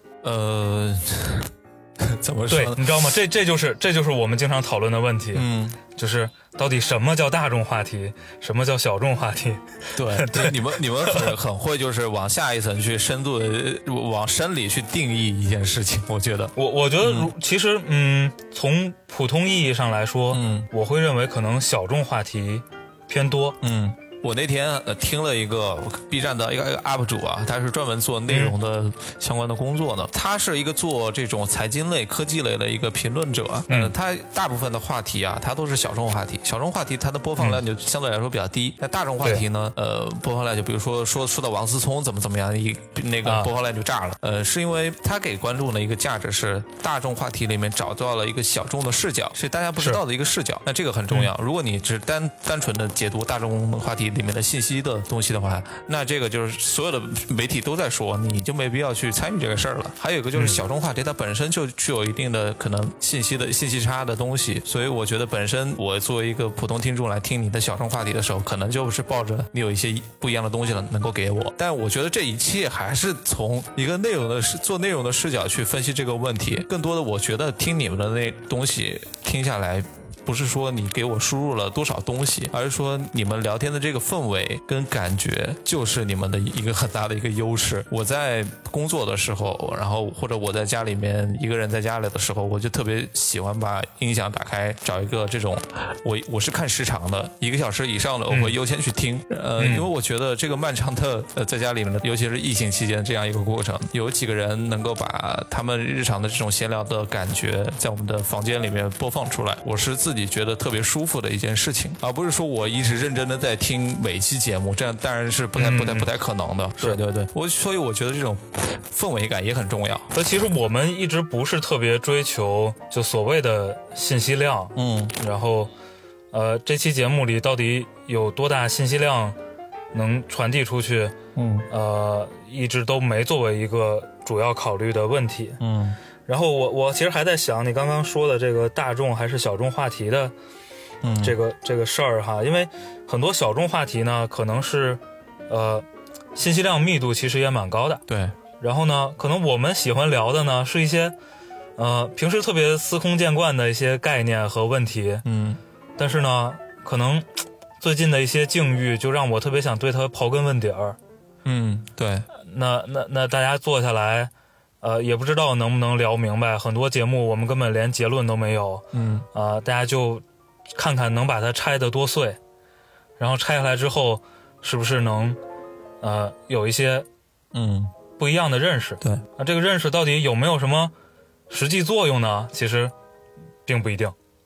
呃，怎么说对，你知道吗？这这就是这就是我们经常讨论的问题，嗯，就是到底什么叫大众话题，什么叫小众话题？对，对，你们你们很 很会，就是往下一层去深度的往深里去定义一件事情。我觉得，我我觉得如，其实，嗯，从普通意义上来说，嗯我会认为可能小众话题偏多。嗯，我那天呃听了一个 B 站的一个 UP 主啊，他是专门做内容的相关的工作的。他是一个做这种财经类、科技类的一个评论者。嗯呃他大部分的话题啊，他都是小众话题。小众话题它的播放量就相对来说比较低。那大众话题呢，呃，播放量就比如说说说到王思聪怎么怎么样，一那个啊播放量就炸了。呃，是因为他给观众的一个价值是大众话题里面找到了一个小众的视角，是大家不知道的一个视角。那这个很重要。如果你只单单纯的解读大众话题里面的信息的东西的话，那这个就是所有的媒体都在说，你就没必要去参与这个事儿了。还有一个就是小众话题，它本身就具有一定的可能信息的信息差的东西，所以我觉得本身我作为一个普通听众来听你的小众话题的时候，可能就是抱着你有一些不一样的东西了能够给我。但我觉得这一切还是从一个内容的视做内容的视角去分析这个问题。更多的，我觉得听你们的那东西听下来。不是说你给我输入了多少东西，而是说你们聊天的这个氛围跟感觉就是你们的一个很大的一个优势。我在工作的时候，然后或者我在家里面一个人在家里的时候，我就特别喜欢把音响打开，找一个这种我 我是看时长的，一个小时以上的我会优先去听。呃，因为我觉得这个漫长的呃在家里面的，尤其是疫情期间这样一个过程，有几个人能够把他们日常的这种闲聊的感觉在我们的房间里面播放出来，我是自己觉得特别舒服的一件事情，而不是说我一直认真的在听每期节目，这样当然是不太不太不太可能的。对对对，我所以我觉得这种氛围感也很重要。所以其实我们一直不是特别追求就所谓的信息量，嗯然后，呃，这期节目里到底有多大信息量能传递出去，嗯呃，一直都没作为一个主要考虑的问题。嗯然后我我其实还在想你刚刚说的这个大众还是小众话题的嗯，这个这个事儿哈，因为很多小众话题呢，可能是呃信息量密度其实也蛮高的，对，然后呢，可能我们喜欢聊的呢是一些呃平时特别司空见惯的一些概念和问题，嗯但是呢，可能最近的一些境遇就让我特别想对它刨根问底儿。嗯对，那那那大家坐下来，呃，也不知道能不能聊明白。很多节目我们根本连结论都没有，嗯啊、大家就看看能把它拆得多碎，然后拆下来之后，是不是能呃有一些嗯不一样的认识？对，那这个认识到底有没有什么实际作用呢？其实并不一定。